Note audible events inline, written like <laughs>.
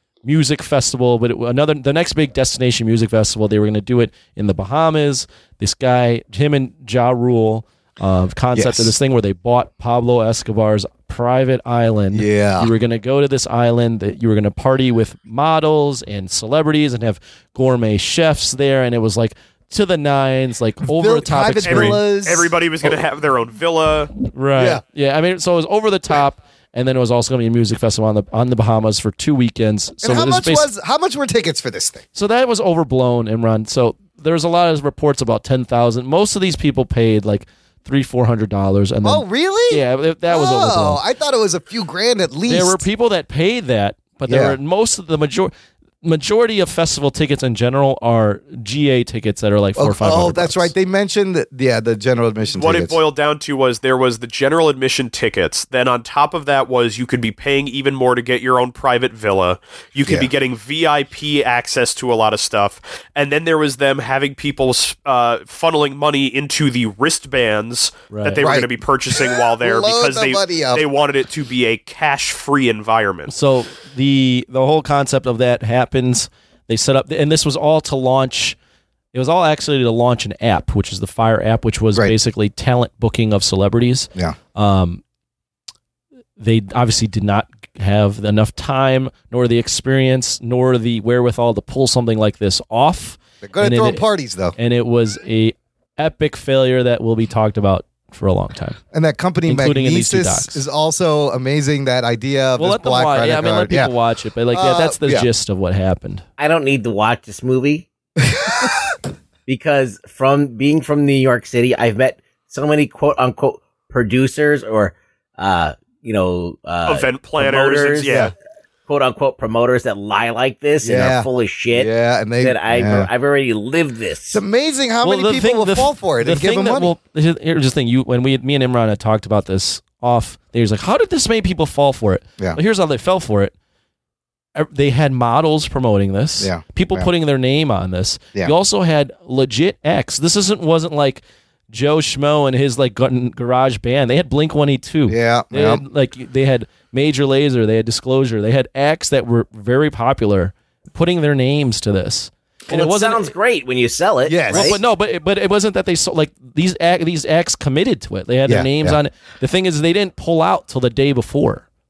music festival, but it, another the next big destination music festival. They were going to do it in the Bahamas. This guy, him and Ja Rule, uh, concept Yes. of this thing where they bought Pablo Escobar's private island. Yeah, you were going to go to this island that you were going to party with models and celebrities and have gourmet chefs there, and it was like. To the nines, like over the top Every- experience. everybody was Oh. going to have their own villa. Right. Yeah. I mean, so it was over the top, and then it was also going to be a music festival on the on the Bahamas for two weekends. So and how it was much basi- was how much were tickets for this thing? so that was overblown, Imran. So there's a lot of reports about ten thousand. Most of these people paid like three four hundred dollars, and then, Oh, really? yeah, that that was Oh, overblown. I thought it was a few grand at least. There were people that paid that, but there Yeah. were most of the major majority of festival tickets in general are GA tickets that are like four or five. oh, that's right. They mentioned that, yeah the general admission What tickets. it boiled down to was there was the general admission tickets. Then on top of that was you could be paying even more to get your own private villa. You could be Yeah. getting VIP access to a lot of stuff. And then there was them having people s- uh, funneling money into the wristbands Right. that they were Right. going to be purchasing while there Load because the they money up. they wanted it to be a cash free environment. So the the whole concept of that happens. They set up, and this was all to launch. It was all actually to launch an app, which is the Fire app, which was basically talent booking of celebrities. Yeah. Um, they obviously did not have enough time, nor the experience, nor the wherewithal to pull something like this off. They're good at throwing parties, though, and it was a epic failure that will be talked about for a long time. And that company Including in these two Magnesis docs. is also amazing. That idea of Well, this let them black watch. credit Yeah, I mean, let card. people Yeah. watch it, but like, yeah, Uh, that's the yeah. gist of what happened. I don't need to watch <laughs> this movie because from being from New York City, I've met so many quote unquote producers or uh, you know uh, Event planners, promoters, it's- yeah. quote unquote promoters that lie like this and Yeah. are full of shit. Yeah, and they- that I yeah. I've already lived this. It's amazing how Well, many people will the fall for it the and give thing them that money. will- here- here's the thing: you when we, me and Imran had talked about this off, they was like, "How did this many people fall for it?" Yeah. Well, here's how they fell for it: Ev- they had models promoting this, Yeah. people Yeah. putting their name on this. Yeah. You also had legit acts. This isn't wasn't like Joe Schmo and his like gun- garage band. They had Blink One Eight Two. Yeah, They yeah. had, like they had Major Laser. They had Disclosure. They had acts that were very popular, putting their names to this. Well, it, sounds great when you sell it. Well, right? but no, but it- but it wasn't that they sold like these ac- these acts committed to it. They had Yeah, their names yeah. on it. The thing is, they didn't pull out till the day before.